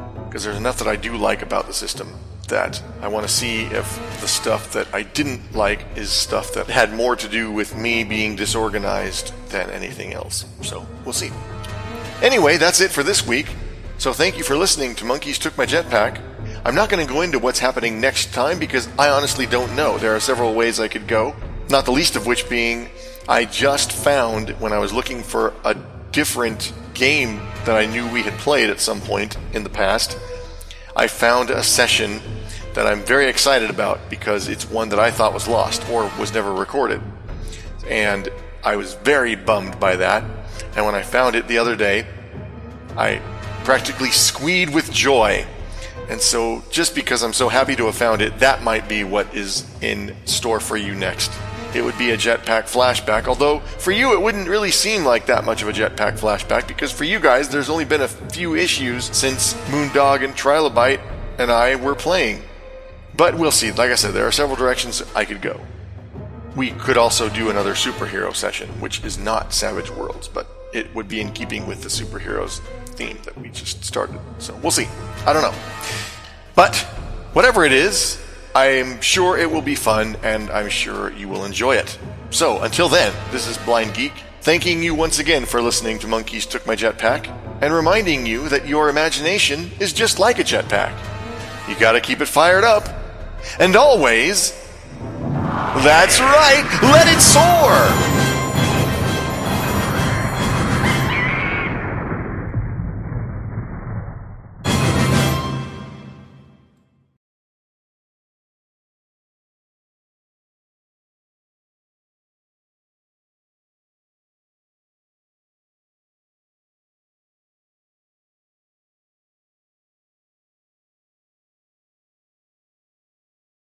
Because there's enough that I do like about the system that I want to see if the stuff that I didn't like is stuff that had more to do with me being disorganized than anything else. So we'll see. Anyway, that's it for this week. So thank you for listening to Monkeys Took My Jetpack. I'm not going to go into what's happening next time because I honestly don't know. There are several ways I could go, not the least of which being I just found when I was looking for a different game that I knew we had played at some point in the past. I found a session that I'm very excited about because it's one that I thought was lost or was never recorded. And I was very bummed by that. And when I found it the other day, I practically squeed with joy. And so, just because I'm so happy to have found it, that might be what is in store for you next. It would be a jetpack flashback, although for you it wouldn't really seem like that much of a jetpack flashback because for you guys there's only been a few issues since Moondog and Trilobite and I were playing. But we'll see. Like I said, there are several directions I could go. We could also do another superhero session, which is not Savage Worlds, but it would be in keeping with the superheroes theme that we just started. So we'll see. I don't know. But whatever it is, I'm sure it will be fun and I'm sure you will enjoy it. So until then, this is Blind Geek, thanking you once again for listening to Monkeys Took My Jetpack and reminding you that your imagination is just like a jetpack. You gotta keep it fired up. And always, that's right, let it soar!